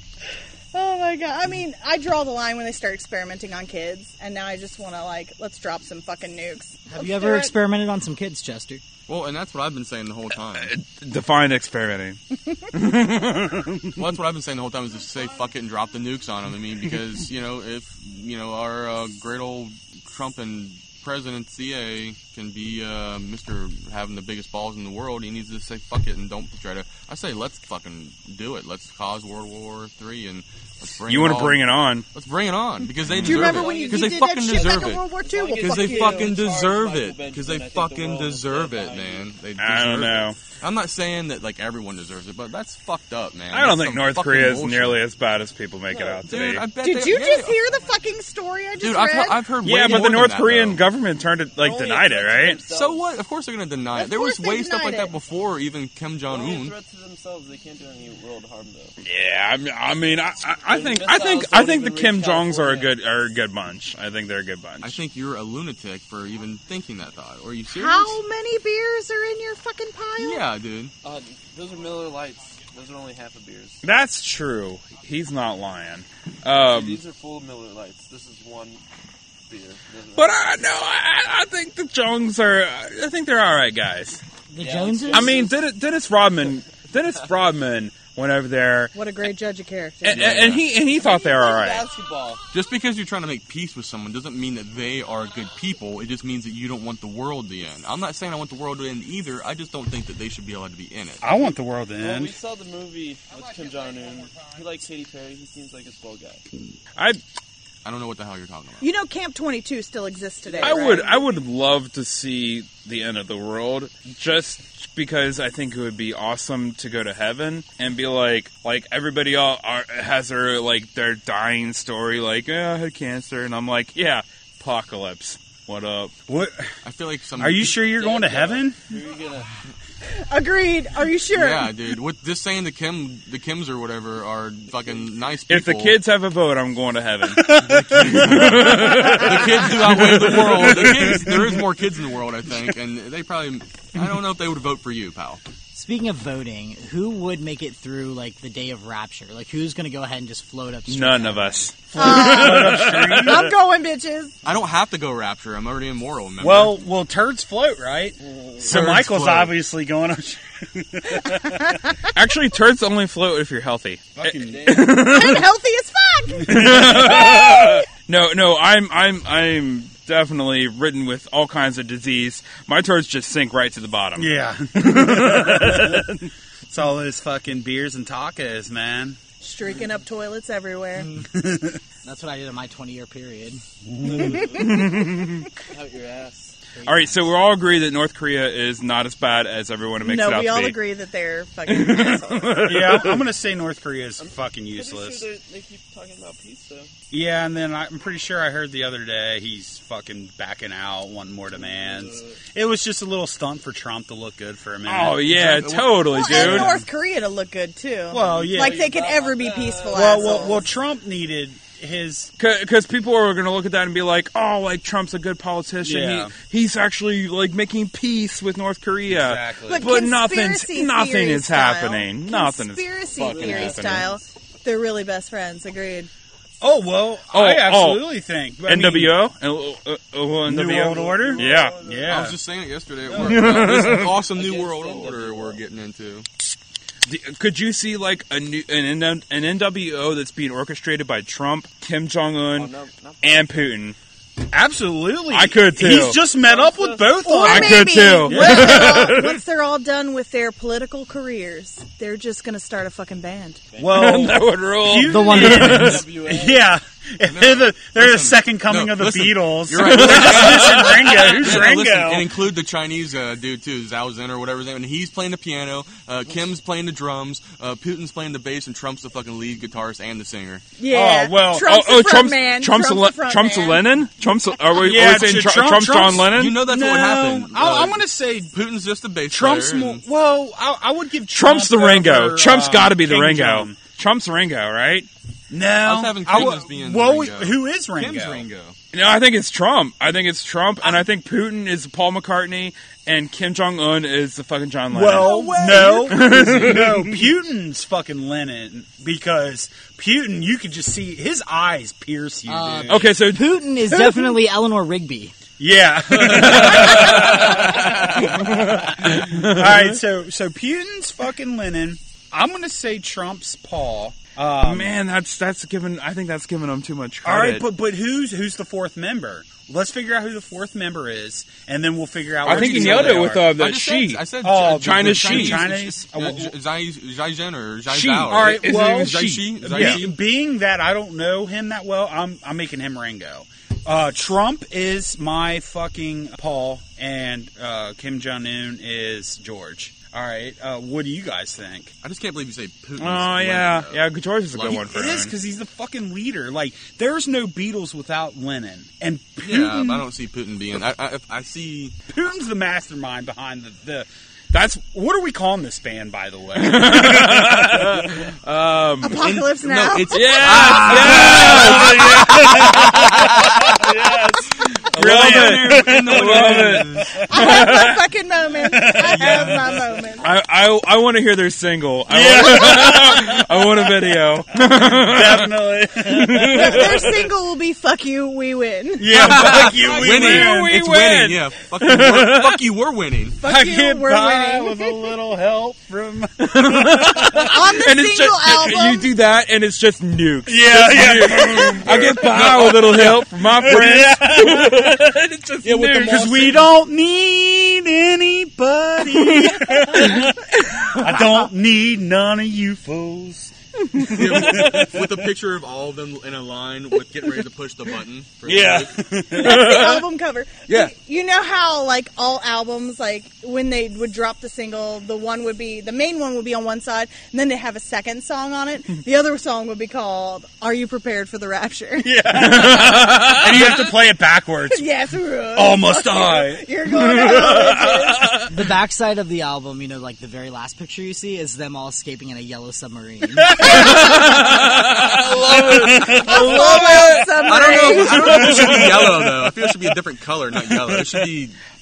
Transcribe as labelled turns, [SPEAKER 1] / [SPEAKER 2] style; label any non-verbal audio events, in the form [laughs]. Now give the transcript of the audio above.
[SPEAKER 1] [laughs] oh my god! I mean, I draw the line when they start experimenting on kids, and now I just want to like let's drop some fucking nukes.
[SPEAKER 2] Have
[SPEAKER 1] Let's
[SPEAKER 2] you
[SPEAKER 1] do
[SPEAKER 2] ever
[SPEAKER 1] it.
[SPEAKER 2] experimented on some kids, Chester?
[SPEAKER 3] Well, and that's what I've been saying the whole time.
[SPEAKER 4] Define experimenting. [laughs]
[SPEAKER 3] Well, that's what I've been saying the whole time is just say fuck it and drop the nukes on them. I mean, because you know if you know our uh, great old Trump and President CA can be uh, Mr. having the biggest balls in the world, he needs to say fuck it and don't try to. I say let's fucking do it. Let's cause World War Three and let's bring.
[SPEAKER 4] You
[SPEAKER 3] want
[SPEAKER 4] want to bring it on?
[SPEAKER 3] Let's bring it on because they
[SPEAKER 1] Do you
[SPEAKER 3] deserve
[SPEAKER 1] remember
[SPEAKER 3] it.
[SPEAKER 1] when you, you
[SPEAKER 3] Because they
[SPEAKER 1] did
[SPEAKER 3] fucking
[SPEAKER 1] that shit
[SPEAKER 3] deserve
[SPEAKER 1] back in
[SPEAKER 3] it.
[SPEAKER 1] World War II? Well,
[SPEAKER 3] Because
[SPEAKER 1] fuck
[SPEAKER 3] they
[SPEAKER 1] you.
[SPEAKER 3] fucking deserve it. Because they
[SPEAKER 5] Benjamin. I think they'll
[SPEAKER 3] fucking deserve it, man. They
[SPEAKER 4] I don't
[SPEAKER 3] deserve
[SPEAKER 4] know.
[SPEAKER 3] It. I'm not saying that like everyone deserves it, but that's fucked up, man.
[SPEAKER 4] I don't
[SPEAKER 3] That's
[SPEAKER 4] think
[SPEAKER 3] some
[SPEAKER 4] North
[SPEAKER 3] fucking
[SPEAKER 4] Korea is
[SPEAKER 3] bullshit.
[SPEAKER 4] nearly as bad as people make it out to
[SPEAKER 3] Dude,
[SPEAKER 4] be.
[SPEAKER 3] I bet
[SPEAKER 1] Did
[SPEAKER 3] they-
[SPEAKER 1] you
[SPEAKER 3] yeah.
[SPEAKER 1] just hear the fucking story I just
[SPEAKER 3] Dude, I've
[SPEAKER 1] read?
[SPEAKER 3] heard, I've heard way
[SPEAKER 4] yeah, but
[SPEAKER 3] more
[SPEAKER 4] the
[SPEAKER 3] than
[SPEAKER 4] North
[SPEAKER 3] that,
[SPEAKER 4] Korean
[SPEAKER 3] though.
[SPEAKER 4] government turned it like
[SPEAKER 5] Only
[SPEAKER 4] denied it,
[SPEAKER 5] threat to
[SPEAKER 4] right?
[SPEAKER 5] themselves.
[SPEAKER 3] So what? Of course they're gonna deny it.
[SPEAKER 1] Of
[SPEAKER 3] There was
[SPEAKER 1] course they
[SPEAKER 3] way stuff like
[SPEAKER 1] denied
[SPEAKER 3] that
[SPEAKER 1] it.
[SPEAKER 3] before even Kim Jong
[SPEAKER 5] Only
[SPEAKER 3] Un.
[SPEAKER 5] threats to themselves. They can't do any world harm though.
[SPEAKER 4] Yeah, I mean, I, mean, I, I, I
[SPEAKER 5] The
[SPEAKER 4] think, I think,
[SPEAKER 5] missiles
[SPEAKER 4] I
[SPEAKER 5] don't
[SPEAKER 4] think the
[SPEAKER 5] even
[SPEAKER 4] Kim
[SPEAKER 5] reach
[SPEAKER 4] Jongs are a
[SPEAKER 5] California.
[SPEAKER 4] good, are a good bunch. I think they're a good bunch.
[SPEAKER 3] I think you're a lunatic for even thinking that thought. Are you serious?
[SPEAKER 1] How many beers are in your fucking pile?
[SPEAKER 3] Yeah, dude.
[SPEAKER 5] Uh, those are Miller Lites. Those are only half a beers.
[SPEAKER 4] That's true. He's not lying. Um,
[SPEAKER 5] These are full Miller Lites. This is one beer. Those are-
[SPEAKER 4] but I no, I, I think the Jones are. I think they're all right guys.
[SPEAKER 2] The
[SPEAKER 5] Yeah,
[SPEAKER 2] Joneses?
[SPEAKER 4] I mean, Dennis, Dennis Rodman, Dennis [laughs] Rodman went over there,
[SPEAKER 1] What a great judge of character.
[SPEAKER 4] and, and, and he and he thought they were all right.
[SPEAKER 5] Basketball.
[SPEAKER 3] Just because you're trying to make peace with someone doesn't mean that they are good people. It just means that you don't want the world to end. I'm not saying I want the world to end either. I just don't think that they should be allowed to be in it.
[SPEAKER 6] I want the world to
[SPEAKER 5] Well, we
[SPEAKER 6] end.
[SPEAKER 5] saw the movie with Kim Jong Un. He likes Katy Perry. He seems like a swell guy.
[SPEAKER 4] I
[SPEAKER 3] I don't know what the hell you're talking about.
[SPEAKER 1] You know, Camp 22 still exists today.
[SPEAKER 4] I
[SPEAKER 1] right?
[SPEAKER 4] would I would love to see the end of the world just because I think it would be awesome to go to heaven and be like like everybody all are, has their like their dying story like oh, I had cancer and I'm like yeah apocalypse what up
[SPEAKER 6] What?
[SPEAKER 3] I feel like some.
[SPEAKER 6] Are you sure you're going to heaven?
[SPEAKER 5] Who are you gonna? [laughs]
[SPEAKER 1] Agreed. Are you sure?
[SPEAKER 3] Yeah, dude. With just saying the Kim, the Kims or whatever are fucking nice people.
[SPEAKER 4] if the kids have a vote I'm going to heaven [laughs]
[SPEAKER 3] the kids do outweigh the world. The kids, there is more kids in the world, I think, and they probably. I don't know if they would vote for you, pal.
[SPEAKER 2] Speaking of voting, who would make it through like the day of rapture? Like who's going to go ahead and just float up?
[SPEAKER 4] none of
[SPEAKER 2] heaven?
[SPEAKER 4] us uh, [laughs]
[SPEAKER 1] I'm going, bitches.
[SPEAKER 3] I don't have to go rapture. I'm already immortal. Remember?
[SPEAKER 6] Well, well, turds float, right? So
[SPEAKER 3] Turds
[SPEAKER 6] Michael's
[SPEAKER 3] float.
[SPEAKER 6] obviously going on. [laughs]
[SPEAKER 4] actually turds only float if you're healthy
[SPEAKER 6] Fucking [laughs]
[SPEAKER 1] I'm healthy as fuck.
[SPEAKER 4] no no I'm I'm I'm definitely ridden with all kinds of disease my turds just sink right to the bottom
[SPEAKER 6] yeah. [laughs] it's all those fucking beers and tacos, man.
[SPEAKER 1] Streaking up toilets everywhere. [laughs]
[SPEAKER 2] That's what I did in my 20 year period. [laughs]
[SPEAKER 5] Out your ass.
[SPEAKER 4] All right, so we all agree that North Korea is not as bad as everyone makes it
[SPEAKER 1] No,
[SPEAKER 4] out
[SPEAKER 1] we
[SPEAKER 4] to
[SPEAKER 1] all
[SPEAKER 4] be.
[SPEAKER 1] agree that they're [laughs] fucking assholes.
[SPEAKER 6] Yeah, I'm, I'm gonna say North Korea is fucking
[SPEAKER 5] Pretty
[SPEAKER 6] useless.
[SPEAKER 5] sure they're- keep talking about peace though.
[SPEAKER 6] Yeah, and then I'm pretty sure I heard the other day he's fucking backing out, wanting more demands. It was just a little stunt for Trump to look good for a minute.
[SPEAKER 4] Oh yeah, totally,
[SPEAKER 1] Well, and
[SPEAKER 4] dude.
[SPEAKER 1] North Korea to look good too.
[SPEAKER 6] Well, yeah.
[SPEAKER 1] like they could ever be peaceful.
[SPEAKER 6] Well, well,
[SPEAKER 1] assholes.
[SPEAKER 6] well, Trump needed his.
[SPEAKER 4] Because people are going to look at that and be like, "Oh, like Trump's a good politician.
[SPEAKER 6] Yeah.
[SPEAKER 4] He, he's actually like making peace with North Korea."
[SPEAKER 6] Exactly.
[SPEAKER 1] But,
[SPEAKER 4] But nothing's nothing is
[SPEAKER 1] style,
[SPEAKER 4] happening. Nothing is
[SPEAKER 1] Conspiracy
[SPEAKER 4] fucking
[SPEAKER 1] theory
[SPEAKER 4] happening.
[SPEAKER 1] style. They're really best friends. Agreed.
[SPEAKER 6] Oh well,
[SPEAKER 4] Oh,
[SPEAKER 6] I
[SPEAKER 4] oh.
[SPEAKER 6] absolutely think I mean,
[SPEAKER 4] NWO, uh, uh, uh,
[SPEAKER 6] New World Order.
[SPEAKER 4] Yeah.
[SPEAKER 6] Yeah,
[SPEAKER 3] I was just saying it yesterday at work. Uh, [laughs] this awesome new world order we're getting into.
[SPEAKER 4] D- Could you see like a new an, an NWO that's being orchestrated by Trump, Kim Jong
[SPEAKER 5] Oh,
[SPEAKER 4] Un,
[SPEAKER 5] no,
[SPEAKER 4] and Putin?
[SPEAKER 6] absolutely.
[SPEAKER 4] I could, too.
[SPEAKER 6] He's just met up with both of them.
[SPEAKER 4] I could, too.
[SPEAKER 1] Once, they're all, [laughs] once they're all done with their political careers, they're just gonna start a fucking band.
[SPEAKER 6] Well, [laughs]
[SPEAKER 4] that would rule.
[SPEAKER 6] you
[SPEAKER 2] The Wonder
[SPEAKER 6] need-
[SPEAKER 2] Twins.
[SPEAKER 5] NWA. [laughs]
[SPEAKER 6] Yeah, [laughs] they're the, they're the second coming
[SPEAKER 3] no,
[SPEAKER 6] of the
[SPEAKER 3] listen,
[SPEAKER 6] Beatles.
[SPEAKER 3] you're right.
[SPEAKER 6] They're just missing Ringo. Who's
[SPEAKER 3] Yeah,
[SPEAKER 6] Ringo?
[SPEAKER 3] listen, and include the Chinese uh, dude too, Zhao Zhen or whatever his name, and he's playing the piano. Uh, Kim's playing the drums. Uh, Putin's playing the bass, and Trump's the fucking lead guitarist and the singer.
[SPEAKER 1] Yeah.
[SPEAKER 4] Oh well.
[SPEAKER 1] Trump's
[SPEAKER 4] oh, oh
[SPEAKER 1] the front
[SPEAKER 4] Trump's
[SPEAKER 1] man.
[SPEAKER 4] Trump's
[SPEAKER 1] Trump's,
[SPEAKER 4] Le- Trump's
[SPEAKER 1] man.
[SPEAKER 4] Lenin. Trump's. Are we, [laughs]
[SPEAKER 6] Yeah,
[SPEAKER 4] are we saying
[SPEAKER 6] Tr- Trump-
[SPEAKER 4] Trump's, John
[SPEAKER 6] Trump's-
[SPEAKER 4] Lennon?
[SPEAKER 3] You know that's what happened.
[SPEAKER 6] I,
[SPEAKER 3] Uh,
[SPEAKER 6] I'm going to say
[SPEAKER 3] Putin's just a bass
[SPEAKER 6] Trump's more. Well, I, I would give
[SPEAKER 4] Trump's the Ringo.
[SPEAKER 6] over,
[SPEAKER 4] Trump's
[SPEAKER 6] uh,
[SPEAKER 4] got to be the Ringo. Trump's Ringo, right?
[SPEAKER 6] No,
[SPEAKER 3] I was having
[SPEAKER 6] I
[SPEAKER 3] Kim
[SPEAKER 6] would-
[SPEAKER 3] as being
[SPEAKER 6] well,
[SPEAKER 3] Ringo.
[SPEAKER 6] who is Ringo?
[SPEAKER 3] Kim's Ringo.
[SPEAKER 4] No, I think it's Trump. I think it's Trump, and I think Putin is Paul McCartney, and Kim Jong Un is the fucking John Lennon.
[SPEAKER 6] Well, no, [laughs] no. Putin's fucking Lenin because Putin, you could just see his eyes pierce you,
[SPEAKER 2] Uh,
[SPEAKER 6] dude.
[SPEAKER 4] okay, so
[SPEAKER 2] Putin is definitely Eleanor Rigby.
[SPEAKER 6] Yeah. [laughs] All right, so so Putin's fucking Lenin. I'm gonna say Trump's Paul. Um,
[SPEAKER 4] man, that's that's given. I think that's giving them too much
[SPEAKER 6] all
[SPEAKER 4] credit.
[SPEAKER 6] right, but but who's who's the fourth member? Let's figure out who the fourth member is, and then we'll figure out.
[SPEAKER 4] I think you
[SPEAKER 6] exactly
[SPEAKER 4] nailed it with uh, the
[SPEAKER 3] I just
[SPEAKER 4] she.
[SPEAKER 3] Said, I said
[SPEAKER 6] Oh,
[SPEAKER 3] Ch-
[SPEAKER 4] China's
[SPEAKER 3] the
[SPEAKER 4] she.
[SPEAKER 6] Chinese?
[SPEAKER 3] Yeah,
[SPEAKER 6] Uh,
[SPEAKER 3] Zhai Zhai Zhen or Zhai
[SPEAKER 6] She.
[SPEAKER 3] Zhao.
[SPEAKER 6] All right,
[SPEAKER 3] Is it
[SPEAKER 6] well,
[SPEAKER 3] Zhai
[SPEAKER 6] she.
[SPEAKER 3] Shi? Zhai
[SPEAKER 6] Yeah,
[SPEAKER 3] Shi?
[SPEAKER 6] being that I don't know him that well, I'm I'm making him Ringo. Uh, Trump is my fucking Paul, and uh, Kim Jong Un is George. All right, uh, what do you guys think?
[SPEAKER 3] I just can't believe you say Putin.
[SPEAKER 4] Oh yeah, yeah. George is a good
[SPEAKER 3] Like-
[SPEAKER 4] one for
[SPEAKER 6] It is
[SPEAKER 4] him.
[SPEAKER 6] because he's the fucking leader. Like, there's no Beatles without Lennon, and
[SPEAKER 3] Yeah,
[SPEAKER 6] Putin,
[SPEAKER 3] but I don't see Putin being. I, I, I see.
[SPEAKER 6] Putin's the mastermind behind the, the. That's what are we calling this band, by the way? [laughs]
[SPEAKER 1] Apocalypse now.
[SPEAKER 3] No, it's
[SPEAKER 6] Brilliant.
[SPEAKER 3] in the
[SPEAKER 4] love it.
[SPEAKER 1] I have my fucking moment. I have my moment.
[SPEAKER 4] I I, I want to hear their single. I, want, [laughs] I want a video.
[SPEAKER 6] Definitely.
[SPEAKER 1] Their, their single will be "Fuck You, We Win."
[SPEAKER 6] Yeah, fuck you. We
[SPEAKER 3] winning.
[SPEAKER 6] win.
[SPEAKER 4] we
[SPEAKER 3] it's
[SPEAKER 4] win.
[SPEAKER 3] winning. Yeah, fuck you. We're, fuck you. We're winning. [laughs]
[SPEAKER 1] Fuck
[SPEAKER 6] I
[SPEAKER 1] you,
[SPEAKER 6] get
[SPEAKER 1] we're
[SPEAKER 6] by
[SPEAKER 1] winning.
[SPEAKER 6] with a [laughs] little help from.
[SPEAKER 1] On the
[SPEAKER 4] And it's
[SPEAKER 1] single
[SPEAKER 4] just
[SPEAKER 1] album,
[SPEAKER 4] you do that, and it's just nukes.
[SPEAKER 6] Yeah, yeah.
[SPEAKER 4] I get by with a little help from my friends. [laughs]
[SPEAKER 3] Yeah, with the
[SPEAKER 4] nukes.
[SPEAKER 6] Because we don't need anybody. [laughs] I don't need none of you fools. [laughs]
[SPEAKER 3] with a picture of all of them in a line with getting ready to push the button. For the
[SPEAKER 6] Yeah. [laughs]
[SPEAKER 1] That's the album cover.
[SPEAKER 3] Yeah.
[SPEAKER 1] You know how like all albums, like when they would drop the single, the one would be the main one would be on one side, and then they have a second song on it. The other song would be called "Are You Prepared for the Rapture?"
[SPEAKER 6] Yeah, [laughs] and you have to play it backwards.
[SPEAKER 1] yes, Ruth.
[SPEAKER 6] Oh, I?
[SPEAKER 1] You're going to.
[SPEAKER 2] The backside of the album, you know, like the very last picture you see is them all escaping in a yellow submarine.
[SPEAKER 1] I love it.
[SPEAKER 3] I don't know. I don't know if it should be yellow though. I feel it should be a different color, not yellow. It should be.